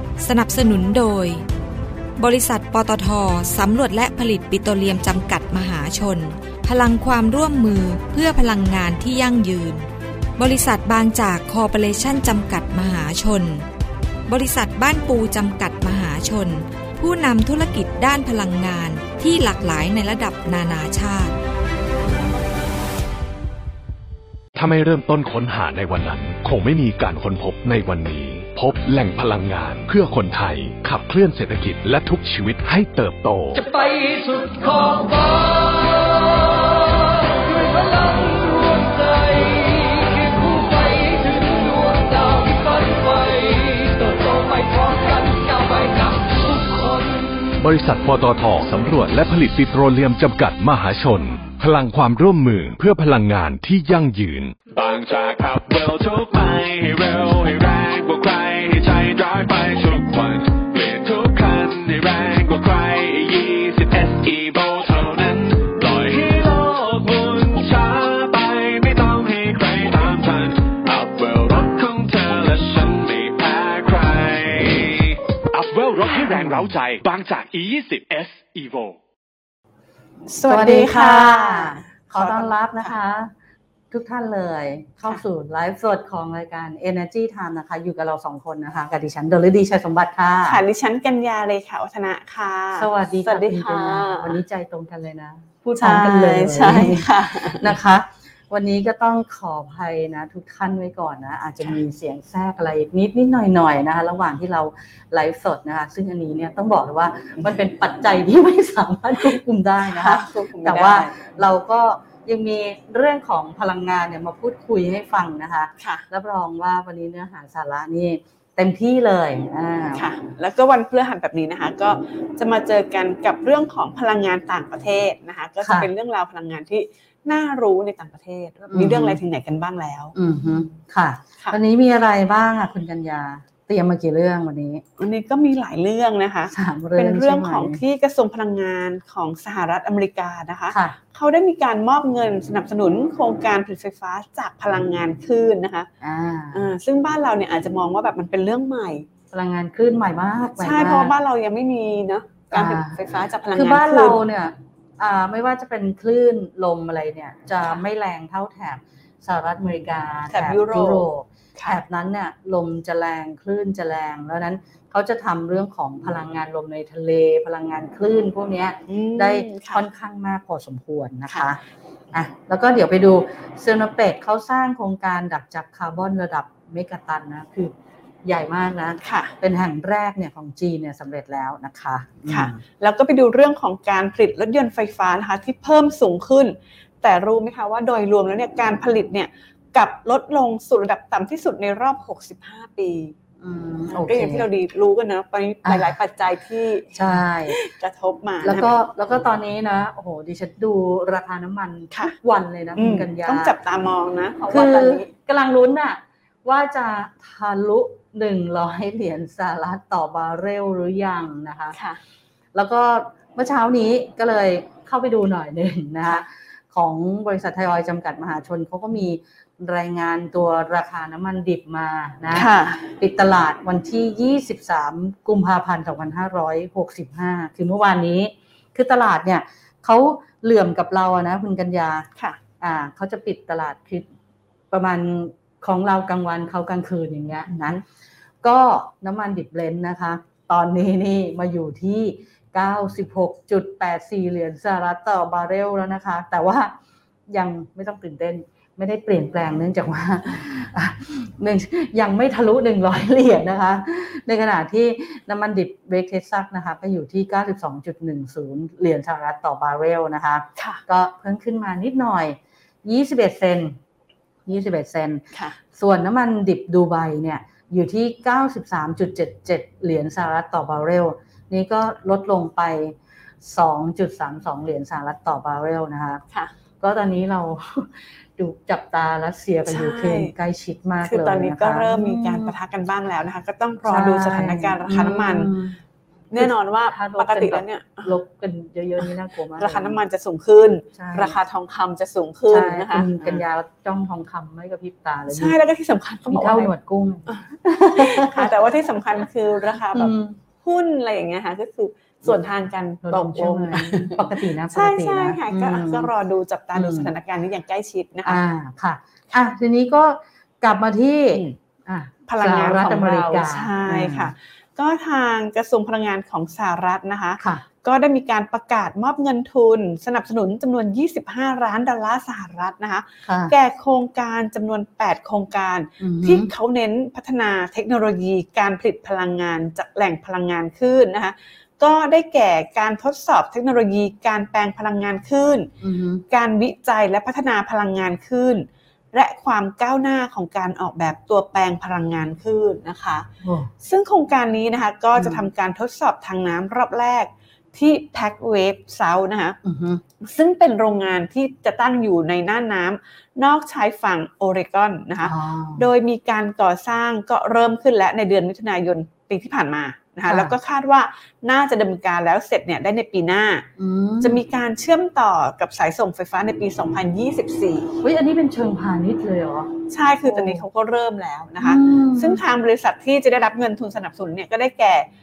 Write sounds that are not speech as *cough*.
สนับสนุนโดย บริษัทปตทสำรวจและผลิตปิโตรเลียมจำกัดมหาชน พลังความร่วมมือเพื่อพลังงานที่ยั่งยืน บริษัทบางจากคอร์ปอเรชั่นจำกัดมหาชน บริษัทบ้านปูจำกัดมหาชน ผู้นำธุรกิจด้านพลังงานที่หลากหลายในระดับนานาชาติ ถ้าไม่เริ่มต้นค้นหาในวันนั้น คงไม่มีการค้นพบในวันนี้ พบแหล่งพลังงานเพื่อคนไทย ขับเคลื่อนเศรษฐกิจและทุกชีวิตให้เติบโต จะไปสุดขอบฟ้าด้วยพลังรวมใจเคียงคู่ไปถึงดวงดาวที่ฝันไฟเติบโตไปพร้อมกันก้าวไปกับทุกคน บริษัทปตทสำรวจและผลิตปิโตรเลียมจำกัดมหาชน พลังความร่วมมือเพื่อพลังงานที่ยั่งยืน บางจากขับเวลทุกไปให้เร็วให้แรงกว่าใครให้ใช้ดรายไปทุกวันเปลี่ยนทุกคันให้แรงกว่าใคร20 SE v o เท่านั้นปล่อยให้โลกหมุนช้าไปไม่ต้องให้ใครตามทันอัพเวลรถของเธอและฉันไม่แพ้ใคร อัพเวลรถให้แรงเร้าใจ บางจาก E20 S Evo สวัสดีค่ะ ขอต้อนรับนะคะ ทุกท่านเลยเข้าสู่ไลฟ์สดของรายการ Energy Time นะคะ อยู่กับเราสองคนนะคะกับดิฉันดลฤดีชัยสมบัติค่ะ ค่ะดิฉันกัญญาเลยค่ะวัฒนะค่ะ สวัสดี สวัสดี ณ ค่ะ เจนนวันนี้ใจตรงกันเลยนะ พูดพร้ ใช่ อมกันเลย ใช่ค่ะ นะคะ วันนี้ก็ต้องขออภัยนะ ทุกท่านไว้ก่อนนะ อาจจะมีเสียงแทรกอะไรนิดนิดหน่อยหน่อยๆนะคะ ระหว่างที่เราไลฟ์สดนะคะ ซึ่งอันนี้เนี่ยต้องบอกเลยว่ามันเป็นปัจจัยที่ไม่สามารถควบคุมได้นะคะ แต่ว่าเราก็ยังมีเรื่องของพลังงานเนี่ยมาพูดคุยให้ฟังนะคะ ค่ะ รับรองว่าวันนี้เนื้อหาสาระนี่เต็มที่เลยอ่า ค่ะ แล้วก็วันพฤหัสแบบนี้นะคะ ก็จะมาเจอกันกับเรื่องของพลังงานต่างประเทศนะคะ ก็จะเป็นเรื่องราวพลังงานที่น่ารู้ในต่างประเทศ มีเรื่องอะไรถึงไหนกันบ้างแล้ว อือฮึค่ะ ค่ะ วันนี้มีอะไรบ้างอ่ะคุณกัญญา เตรียมมากี่เรื่องวันนี้ วันนี้ก็มีหลายเรื่องนะคะ สามเรื่อง เป็นเรื่องของ ใช่ไหม ที่กระทรวงพลังงานของสหรัฐอเมริกานะคะ ค่ะ เขาได้มีการมอบเงินสนับสนุนโครงการผลิตไฟฟ้าจากพลังงานคลื่นนะคะ อ่า อ่าซึ่งบ้านเราเนี่ยอาจจะมองว่าแบบมันเป็นเรื่องใหม่ พลังงานคลื่นใหม่มาก ใช่ ใหม่มก เพราะว่าบ้านเรายังไม่มีเนาะการผลิต อ่า ไฟฟ้าจากพลังงาน คือบ้านเรา ขึ้ เนี่ยอ่าไม่ว่าจะเป็นคลื่นลมอะไรเนี่ย จะไม่แรงเท่าแถบสหรัฐอเมริกา แถบยุโรป ปแถบนั้นเนี่ยลมจะแรงคลื่นจะแรงแล้วนั้นเขาจะทำเรื่องของพลังงานลมในทะเล พลังงานคลื่นพวกเนี้ย อืม ได้ ค่ะ ค่อนข้างมากพอสมควรนะคะ ค่ะ อ่ะแล้วก็เดี๋ยวไปดูเซนเปตเขาสร้างโครงการดักจับคาร์บอนระดับเมกะตันนะคือใหญ่มากนะ ค่ะ เป็นแห่งแรกเนี่ยของจีนเนี่ยสำเร็จแล้วนะคะ ค่ะ อืม แล้วก็ไปดูเรื่องของการผลิตรถยนต์ไฟฟ้านะคะที่เพิ่มสูงขึ้น แต่รู้ไหมคะว่าโดยรวมแล้วเนี่ยการผลิตเนี่ยกลับลดลงสู่ระดับต่ำที่สุดในรอบ 65 ปี อืมโอ ก็ เค อย่างที่เราดีรู้กันนะไป อ่า หลายๆปัจจัยที่ ใช่ กระทบมา แล้วก็ นะคะ แล้วก็ตอนนี้นะโอ้โหดิฉันดูราคาน้ำมัน ค่ะ ทุกวันเลยนะ อื คุณ ม กันยา ต้องจับตามองนะเพราะ คื ว่า อ ตอนนี้ กำลังลุ้นอะว่าจะทะลุหนึ่งร้อยเหรียญสหรัฐต่อบาร์เรลหรือยังนะคะ ค่ะ แล้วก็เมื่อเช้านี้ก็เลยเข้าไปดูหน่อยหนึ่งนะคะของบริษัทไทยออยล์จำกัดมหาชนเขาก็มีรายงานตัวราคาน้ำมันดิบมานะ ค่ะ ปิดตลาดวันที่ 23 กุมภาพันธ์ 2565 คือเมื่อวานนี้ คือตลาดเนี่ยเขาเหลื่อมกับเราอะนะคุณกัญญา ค่ะ อ่าเขาจะปิดตลาดคือประมาณของเรากลางวันเขากลางคืนอย่างเงี้ยนั้น ก็น้ำมันดิบเบลนด์นะคะ ตอนนี้นี่มาอยู่ที่ 96.84 เหรียญสหรัฐต่อบาร์เรลแล้วนะคะ แต่ว่ายังไม่ต้องตื่นเต้นไม่ได้เปลี่ยนแปลงเนื่องจากว่า หนึ่งยังไม่ทะลุ 100 เหรียญนะคะ ในขณะที่น้ำมันดิบเบรกเทสซักนะคะก็อยู่ที่ 92.10 เหรียญสหรัฐต่อบาร์เรลนะคะ ค่ะ ก็เพิ่มขึ้นมานิดหน่อย 21 เซนต์21 เซนต์ ค่ะ ส่วนน้ำมันดิบดูไบเนี่ยอยู่ที่ 93.77 เหรียญสหรัฐต่อบาร์เรล นี่ก็ลดลงไป 2.32 เหรียญสหรัฐต่อบาร์เรลนะคะ ค่ะ ก็ตอนนี้เรา *laughs* ดูจับตารัสเซียกับ ใช่ ยูเครนใกล้ชิดมากเลย คือตอนนี้ ะคะ ก็เริ่มมีการประทะกันบ้างแล้วนะคะ ก็ต้องรอดูสถานการณ์ราคาน้ำมัน อื แน่นอนว่า ถ้าล ป บ ก น ติ แบบ แล้วเนี่ย ลบกันเยอะๆนี่น่ากลัวมาก ราคาน้ำมันจะสูงขึ้น ใช่ ราคาทองคำจะสูงขึ้น ใช่ นะ คุ คะ ณกัญญาจ้องทองคำไม่กระพริบตาเลย ใช่แล้วก็ที่สำคัญเขา มี บอก เท่า ว่า หนวดกุ้ง *laughs* ค่ะแต่ว่าที่สำคัญคือราคาแบบ อืม หุ้นอะไรอย่างเงี้ยค่ะก็คือส่วนทางกัน ลด ต ล กลงใช่ ง *laughs* ไหมปกตินะป ใช่ กติ ใช่ นะ ค่ะก็ อืม ก็รอดูจับตาดู อืม สถานการณ์นี้อย่างใกล้ชิดนะคะ อ่าค่ะอ่ะทีนี้ก็กลับมาที่ อืม อ่ะ พลังงาน สหรัฐ ขอ อง เมริ เรา กา ใช่ค่ะ ก็ทางกระทรวงพลังงานของสหรัฐนะคะ ค่ะ ก็ได้มีการประกาศมอบเงินทุน สนับสนุนจำนวน 25 ล้านดอลลาร์สหรัฐนะคะ ค่ะ แก่โครงการจำนวน 8 โครงการ อืม ที่เขาเน้นพัฒนาเทคโนโลยีการผลิตพลังงานจากแหล่งพลังงานคลื่นนะคะ ก็ได้แก่การทดสอบเทคโนโลยีการแปลงพลังงานคลื่น อือฮึ การวิจัยและพัฒนาพลังงานคลื่น และความก้าวหน้าของการออกแบบตัวแปลงพลังงานคลื่นนะคะ โอ้ ซึ่งโครงการนี้นะคะก็จะ อืม ทำการทดสอบทางน้ำรอบแรกที่ Pack Wave South นะคะ อือฮึ ซึ่งเป็นโรงงานที่จะตั้งอยู่ในน่านน้ำนอกชายฝั่งโอเรกอนนะคะ อ๋อ โดยมีการก่อสร้างก็เริ่มขึ้นแล้วในเดือนมิถุนายนปีที่ผ่านมานะคะ ค่ะ แล้วก็คาดว่าน่าจะดำเนินการแล้วเสร็จเนี่ยได้ในปีหน้า อื จะมีการเชื่อมต่อกับสายส่งไฟฟ้าในปี 2024 เฮ้ยอันนี้เป็นเชิงพาณิชย์เลยเหรอ ใช่คือตอนนี้เขาก็เริ่มแล้วนะคะ อืม ซึ่งทางบริษัทที่จะได้รับเงินทุนสนับสนุนเนี่ยก็ได้แก่